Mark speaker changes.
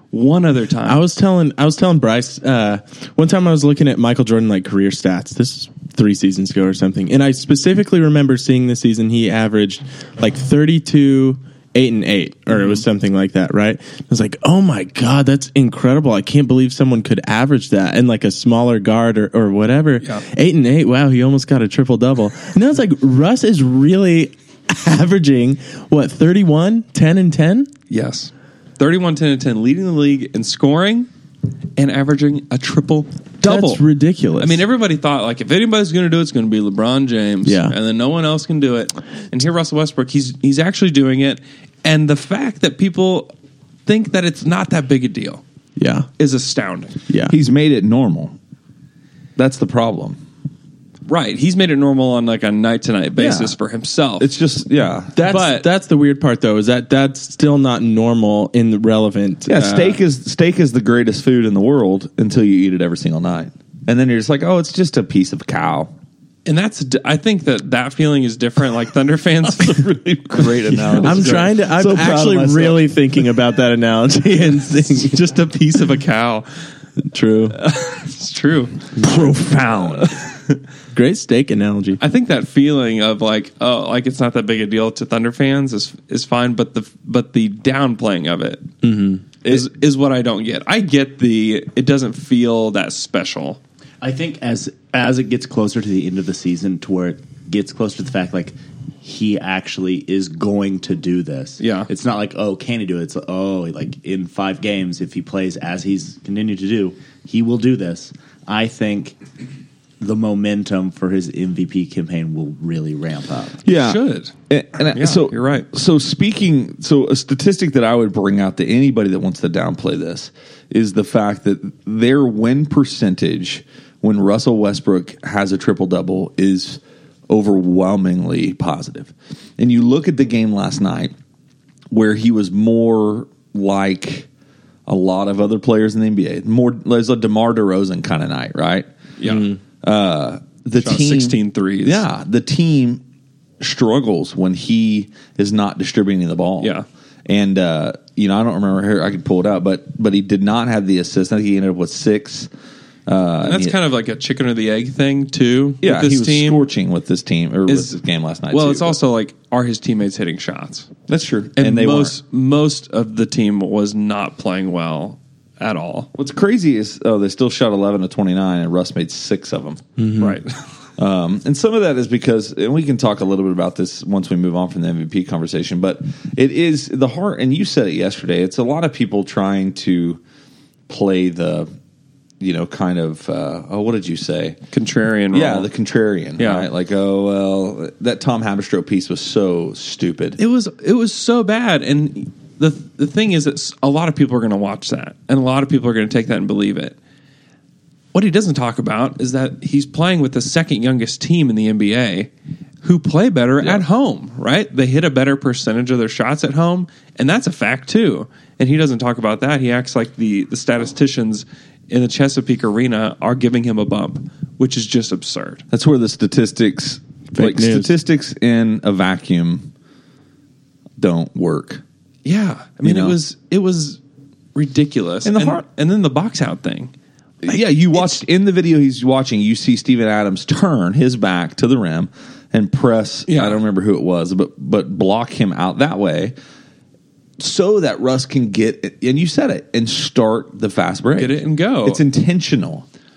Speaker 1: One other time.
Speaker 2: I was telling I was telling Bryce uh, one time I was looking at Michael Jordan like career stats. This is three seasons ago or something, and I specifically remember seeing this season he averaged like thirty two. Eight and eight, or it was
Speaker 1: Mm-hmm.
Speaker 2: something like that, right? I was like, "Oh my god, that's incredible! I can't believe someone could average that." And like a smaller guard or, or whatever, eight and eight. Wow, he almost got a triple double. And I was like, "Russ is really averaging what 31, 10 and ten?
Speaker 1: yes. 31 10 and 10 leading the league in scoring and averaging a triple double.
Speaker 2: That's ridiculous."
Speaker 1: I mean, everybody thought like if anybody's going to do it, it's going to be LeBron James.
Speaker 2: Yeah.
Speaker 1: and then no one else can do it. And here, Russell Westbrook, he's he's actually doing it. And the fact that people think that it's not that big a deal
Speaker 2: yeah,
Speaker 1: is astounding.
Speaker 2: yeah.
Speaker 3: He's made it normal. That's the problem.
Speaker 1: Right? He's made it normal on like a night to night basis
Speaker 3: Yeah.
Speaker 1: for himself.
Speaker 3: It's just yeah.
Speaker 2: That's
Speaker 1: But-
Speaker 2: that's the weird part though is that that's still not normal in the relevant.
Speaker 3: yeah,
Speaker 2: uh,
Speaker 3: steak is steak is the greatest food in the world until you eat it every single night. And then you're just like, "Oh, it's just a piece of cow."
Speaker 1: and that's I think that that feeling is different. Like Thunder fans, it's a really
Speaker 3: Great analogy.
Speaker 2: I'm trying to. I'm
Speaker 3: So proud of
Speaker 2: actually
Speaker 3: myself.
Speaker 2: really thinking about that analogy and thinking.
Speaker 1: just a piece of a cow.
Speaker 2: True,
Speaker 1: It's true.
Speaker 3: profound.
Speaker 2: great steak analogy.
Speaker 1: I think that feeling of like, oh, like it's not that big a deal to Thunder fans is is fine, but the but the downplaying of it is
Speaker 3: Mm-hmm.
Speaker 1: is what I don't get. I get the it doesn't feel that special.
Speaker 4: I think as as it gets closer to the end of the season, to where it gets closer to the fact like he actually is going to do this.
Speaker 1: Yeah.
Speaker 4: it's not like oh can he do it? It's like, oh like in five games if he plays as he's continued to do, he will do this. I think the momentum for his MVP campaign will really ramp up.
Speaker 3: yeah.
Speaker 1: It should
Speaker 3: And, and I-
Speaker 1: Yeah,
Speaker 3: so
Speaker 1: you're right.
Speaker 3: So speaking, so a statistic that I would bring out to anybody that wants to downplay this is the fact that their win percentage when Russell Westbrook has a triple double is overwhelmingly positive. And you look at the game last night where he was more like a lot of other players in the NBA, more it was a DeMar DeRozan kind of night, right?
Speaker 1: yeah.
Speaker 3: The
Speaker 1: Shot
Speaker 3: team
Speaker 1: 16 threes.
Speaker 3: yeah, the team struggles when he is not distributing the ball.
Speaker 1: Yeah.
Speaker 3: and uh, you know I don't remember here. I could pull it up, but but he did not have the assist. I think he ended up with six.
Speaker 1: And that's
Speaker 3: yeah.
Speaker 1: kind of like a chicken or the egg thing too.
Speaker 3: Yeah,
Speaker 1: with
Speaker 3: he
Speaker 1: this
Speaker 3: was
Speaker 1: team
Speaker 3: scorching with this team or
Speaker 1: Is-
Speaker 3: with this game last night.
Speaker 1: Well,
Speaker 3: too,
Speaker 1: it's
Speaker 3: but-
Speaker 1: also like are his teammates hitting shots?
Speaker 3: that's true,
Speaker 1: And,
Speaker 3: and, they
Speaker 1: most most
Speaker 3: most.
Speaker 1: of the team was not playing well at all.
Speaker 3: What's crazy is oh they still shot eleven to twenty nine, and Russ made six of them.
Speaker 1: Right.
Speaker 3: Um, and some of that is because, and we can talk a little bit about this once we move on from the MVP conversation, but it is the heart, and you said it yesterday, it's a lot of people trying to play the you know, kind of, uh, oh, what did you say?
Speaker 1: Contrarian.
Speaker 3: Yeah,
Speaker 1: role.
Speaker 3: the contrarian.
Speaker 1: Yeah.
Speaker 3: Right? Like, oh, well, that Tom Haberstroh piece was so stupid.
Speaker 1: it was it was so bad and the the thing is that s- a lot of people are going to watch that and a lot of people are going to take that and believe it what he doesn't talk about is that he's playing with the second youngest team in the NBA who play better at home, right? They hit a better percentage of their shots at home, and that's a fact too. And he doesn't talk about that. He acts like the the statisticians in the Chesapeake Arena are giving him a bump, which is just absurd.
Speaker 3: That's where the statistics, like
Speaker 2: news.
Speaker 3: statistics in a vacuum, don't work.
Speaker 1: Yeah, I mean
Speaker 3: You know?
Speaker 1: it was it was ridiculous.
Speaker 3: And the heart-
Speaker 1: and then the box out thing.
Speaker 3: yeah, you watched in the video he's watching, you see Steven Adams turn his back to the rim and press
Speaker 1: Yeah.
Speaker 3: I don't remember who it was, but but block him out that way so that Russ can get and you said it and start the fast break.
Speaker 1: Get it and go.
Speaker 3: It's intentional.